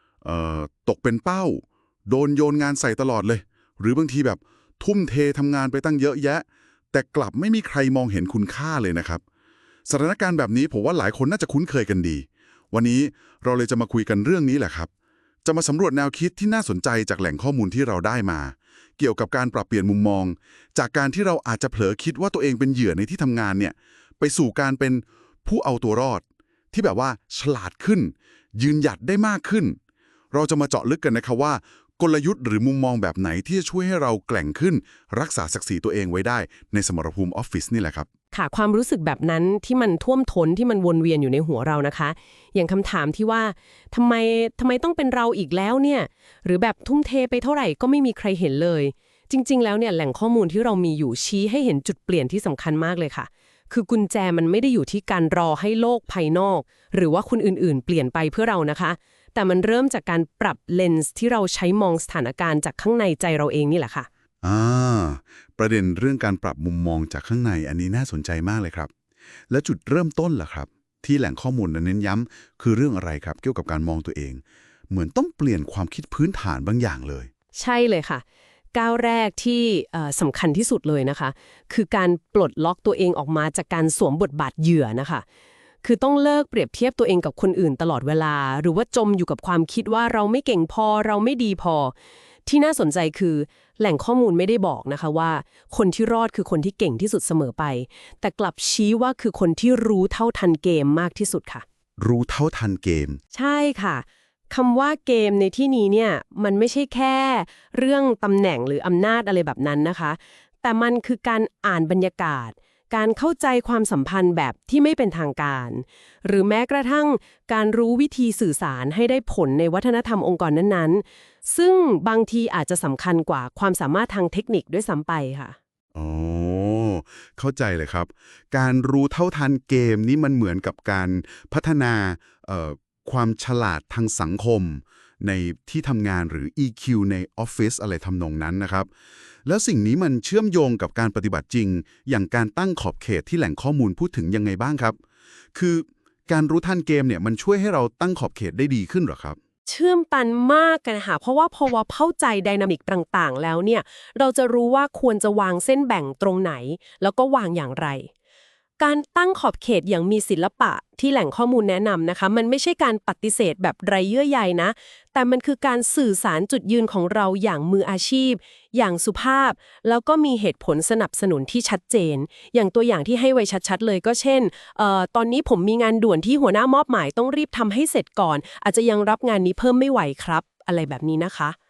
เอ่อตกเป็นเป้า โดนโยนงานใส่ตลอดเลย หรือบางทีแบบทุ่มเททำงานไปตั้งเยอะแยะ แต่กลับไม่มีใครมองเห็นคุณค่าเลยนะครับ สถานการณ์แบบนี้ผมว่าหลายคนน่าจะคุ้นเคยกันดี วันนี้เราเลยจะมาคุยกันเรื่องนี้แหละครับ จะมาสำรวจแนวคิดที่น่าสนใจจากแหล่งข้อมูลที่เราได้มา เกี่ยวกับการปรับเปลี่ยนมุมมอง จากการที่เราอาจจะเผลอคิดว่าตัวเองเป็นเหยื่อในที่ทำงานเนี่ยไปสู่การเป็นผู้เอาตัวรอด ที่แบบว่าฉลาดขึ้น ยืนหยัดได้มากขึ้น เราจะมาเจาะลึกกันนะครับว่ากลยุทธ์หรือมุมมองแบบไหนที่จะช่วยให้เราแกล่งขึ้น รักษาศักดิ์ศรีตัวเองไว้ได้ในสมรภูมิออฟฟิศนี่แหละครับ ค่ะความรู้สึกแบบนั้นที่มันท่วมท้นที่มันวนเวียนอยู่ในหัวเรานะคะ อย่างคำถามที่ว่าทำไมทำไมต้องเป็นเราอีกแล้วเนี่ยหรือแบบทุ่มเทไปเท่าไหร่ก็ไม่มีใครเห็นเลย จริง ๆ แล้วเนี่ยแหล่งข้อมูลที่เรามีอยู่ชี้ให้เห็นจุดเปลี่ยนที่สำคัญมากเลยค่ะ คือกุญแจมันไม่ได้อยู่ที่การรอให้โลกภายนอก หรือว่าคนอื่นๆ เปลี่ยนไปเพื่อเรานะคะ แต่มันเริ่มจากการปรับเลนส์ที่เราใช้มองสถานการณ์จากข้างในใจเราเองนี่แหละค่ะอ่า ประเด็นเรื่องการปรับมุมมองจากข้างในอันนี้น่าสนใจมากเลยครับ และจุดเริ่มต้นล่ะครับ ที่แหล่งข้อมูลนั้นเน้นย้ำคือเรื่องอะไรครับ เกี่ยวกับการมองตัวเอง เหมือนต้องเปลี่ยนความคิดพื้นฐานบางอย่างเลย ใช่เลยค่ะ ก้าวแรกที่สำคัญที่สุดเลยนะคะ คือการปลดล็อกตัวเองออกมาจากการสวมบทบาทเหยื่อนะคะคือต้องเลิกเปรียบเทียบตัวเองกับคนอื่นตลอดเวลา หรือว่าจมอยู่กับความคิดว่าเราไม่เก่งพอเราไม่ดีพอ ที่น่าสนใจคือแหล่งข้อมูลไม่ได้บอกนะคะว่า คนที่รอดคือคนที่เก่งที่สุดเสมอไป แต่กลับชี้ว่าคือคนที่รู้เท่าทันเกมมากที่สุดค่ะ รู้เท่าทันเกม ใช่ค่ะคำว่าเกมในที่นี้เนี่ยมันไม่ใช่แค่ เรื่องตำแหน่งหรืออำนาจอะไรแบบนั้นนะคะ แต่มันคือการอ่านบรรยากาศ การเข้าใจความสัมพันธ์แบบที่ไม่เป็นทางการ หรือแม้กระทั่งการรู้วิธีสื่อสารให้ได้ผลในวัฒนธรรมองค์กรนั้นๆ ซึ่งบางทีอาจจะสำคัญกว่าความสามารถทางเทคนิคด้วยซ้ำไปค่ะอ๋อเข้าใจเลยครับ การรู้เท่าทันเกมนี่มันเหมือนกับการพัฒนาความฉลาดทางสังคม ในที่ทำงานหรือ EQ ในออฟฟิศอะไรทำนองนั้นนะครับ แล้วสิ่งนี้มันเชื่อมโยงกับการปฏิบัติจริง อย่างการตั้งขอบเขตที่แหล่งข้อมูลพูดถึงยังไงบ้างครับ คือการรู้ทันเกมเนี่ยมันช่วยให้เราตั้งขอบเขตได้ดีขึ้นหรอครับ เชื่อมตันมากกันค่ะ เพราะว่าพอว่าเข้าใจไดนามิกต่างๆ แล้วเนี่ย เราจะรู้ว่าควรจะวางเส้นแบ่งตรงไหน แล้วก็วางอย่างไร การตั้งขอบเขตอย่างมีศิลปะที่แหล่งข้อมูลแนะนำนะคะ มันไม่ใช่การปฏิเสธแบบไรเยื่อใยนะ แต่มันคือการสื่อสารจุดยืนของเราอย่างมืออาชีพ อย่างสุภาพ แล้วก็มีเหตุผลสนับสนุนที่ชัดเจน อย่างตัวอย่างที่ให้ไว้ชัดๆเลยก็เช่นเอ่อตอนนี้ผมมีงานด่วนที่หัวหน้ามอบหมายต้องรีบทำให้เสร็จก่อน อาจจะยังรับงานนี้เพิ่มไม่ไหวครับ อะไรแบบนี้นะคะ